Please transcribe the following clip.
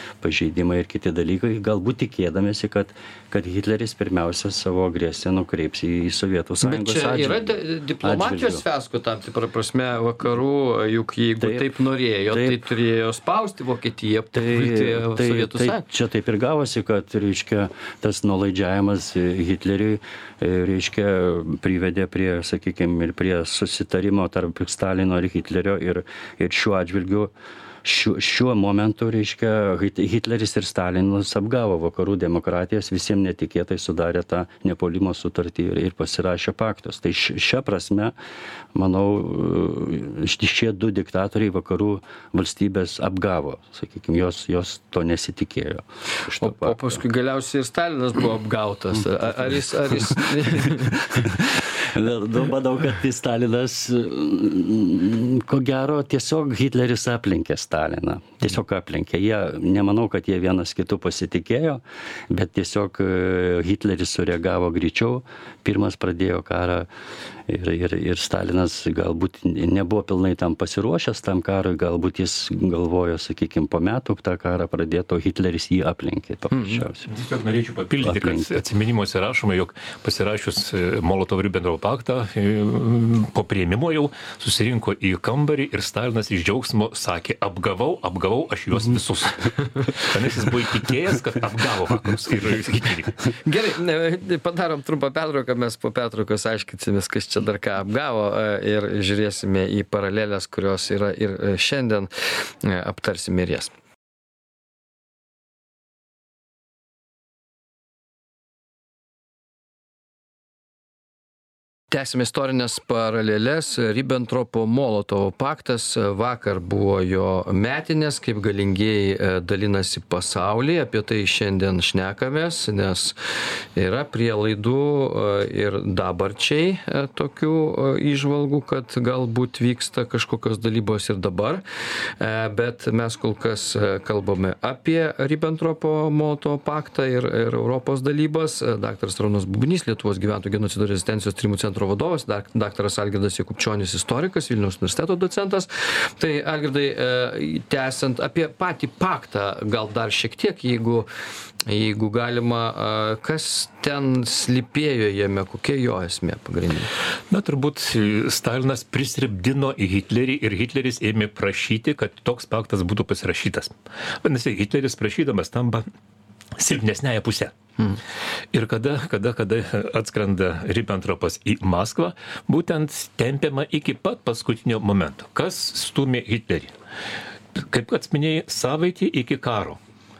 pažeidimai ir kiti dalykai, galbūt tikėdamėsi, kad, kad Hitleris pirmiausia savo agresiją nukreips į Sovietų sąjungą. Bet čia atžvilgių. yra di diplomatijos feskų tam tikrą prasme vakarų, juk jeigu taip, taip norėjo, tai taip, tai turėjo spausti Vokietiją, tai, tai, Sovietų tai, sąjungą. Čia taip ir gavosi, kad, reiškia, tas nuolaidžiavimas Hitleriui, e, reiškia, privedė prie, sakykime, ir prie susitarimo tarp Stalino ir Hitlerio ir, ir šiuo atžvilgiu šiuo šiuo momentu reiškia hitleris ir stalinas apgavo vakarų demokratijas visiem netikėtai sudarė tą nepuolimo sutartį ir ir pasirašė paktus. Tai šia prasme manau šie du diktatoriai vakarų valstybes apgavo sakykim jos jos to nesitikėjo. Iš to o, o paskui galiausiai ir stalinas buvo apgautas. Ar jis ar jis manau kad stalinas ko gero tiesiog hitleris aplenkė staliną tiesiog aplenkė. Jie nemanau kad jie vienas kitu pasitikėjo bet tiesiog e, hitleris sureagavo greičiau. Pirmas pradėjo karą ir ir ir stalinas galbūt nebuvo pilnai tam pasiruošęs tam karui galbūt jis galvojo sakykim po metų tą karą pradėt o hitleris jį aplenkė paprasčiausiai. Mhm. tiesiog norėčiau papildyti kad atsiminimuose rašoma jog pasirašius e, molotovo ribentropo paktą e, po priėmimo jau susirinko į kambarį ir stalinas iš džiaugsmo sakė apgavau apgavau aš juos mhm. visus. Vadinasi jis buvo įtikėjęs kad apgavo vakarus gerai padarom trumpą pertrauką mes po pertraukos aiškinsimės kas čia dar ką apgavo e, ir žiūrėsime į paraleles kurios yra ir e, šiandien e, aptarsime ir jas tęsiame istorines paraleles ribentropo molotovo paktas vakar buvo jo metinės kaip galingieji e, dalinasi pasaulį. Apie tai šiandien šnekamės nes yra prielaidų e, ir dabarčiai e, tokių įžvalgų kad galbūt vyksta kažkokios dalybos ir dabar. Bet mes kol kas kalbame apie ribentropo molotovo paktą ir ir europos dalybas. Daktaras arūnas bubnys lietuvos gyventojų genocido rezistencijos tyrimų centro centro vadovas dak daktaras algirdas jakubčionis istorikas vilniaus universiteto docentas. Tai algirdai e, tęsiant apie patį paktą gal dar šiek tiek jeigu jeigu galima kas ten slypėjo jame kokia jo esmė pagrindinė? Na turbūt stalinas prisirpdino hitlerį ir hitleris ėmė prašyti kad toks paktas būtų pasirašytas. Vadinasi hitleris prašydamas tampa silpnesniąja puse. Hmm. Ir kada, kada, kada atskrenda Ribbentropas į Maskvą, būtent tempiama iki pat paskutinio momento. Kas stumė Hitlerį? Kaip pats minėjai, savaitį iki karo